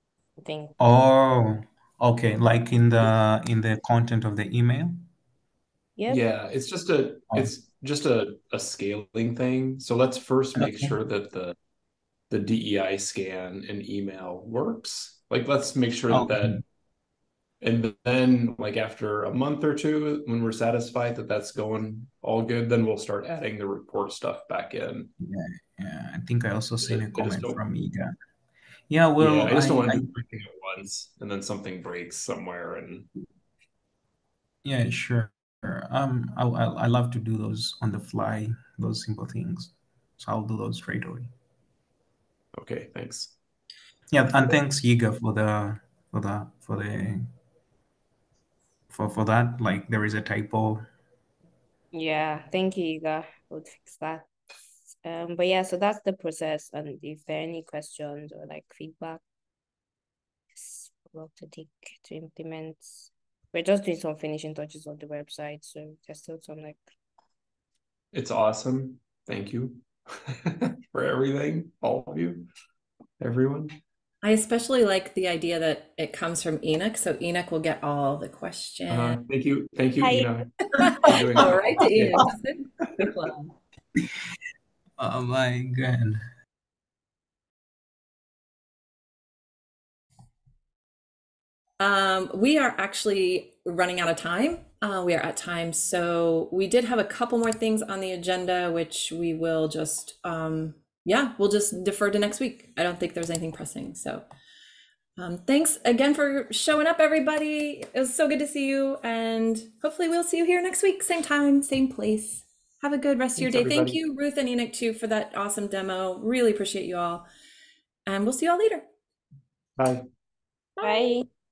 I think Oh, okay, like in the in the content of the email. Yeah. Yeah, it's just a Oh. it's just a, a scaling thing. So let's first make Okay. sure that the the DEI scan and email works. Like, let's make sure that that, and then like after a month or two, when we're satisfied that that's going all good, then we'll start adding the report stuff back in. Yeah, I think I also seen a comment from Ida. Yeah, well, yeah, I just don't want I- to do everything at once and then something breaks somewhere and Yeah, sure. Um, I, I I love to do those on the fly, those simple things. So I'll do those straight away. okay, thanks. Yeah, and thanks Yiga for the for the for the for for that. Like there is a typo. Yeah, thank you, Iga. We'll fix that. Um, but yeah, so that's the process. And if there are any questions or like feedback, it's about to take to implement. We're just doing some finishing touches on the website, so there's still some like It's awesome. Thank you for everything, all of you, everyone. I especially like the idea that it comes from Enoch, so Enoch will get all the questions. Uh, thank you, thank you, Hi. Ina. for doing All that. right to Enoch. Good. Oh my god. Um, we are actually running out of time. Uh, we are at time, so we did have a couple more things on the agenda, which we will just, um, yeah, we'll just defer to next week. I don't think there's anything pressing. So, um, thanks again for showing up, everybody. It was so good to see you, and hopefully we'll see you here next week, same time, same place. Have a good rest of your Thanks, day. Thank you, Ruth and Enoch, too, for that awesome demo. Really appreciate you all, and we'll see you all later. Bye. bye.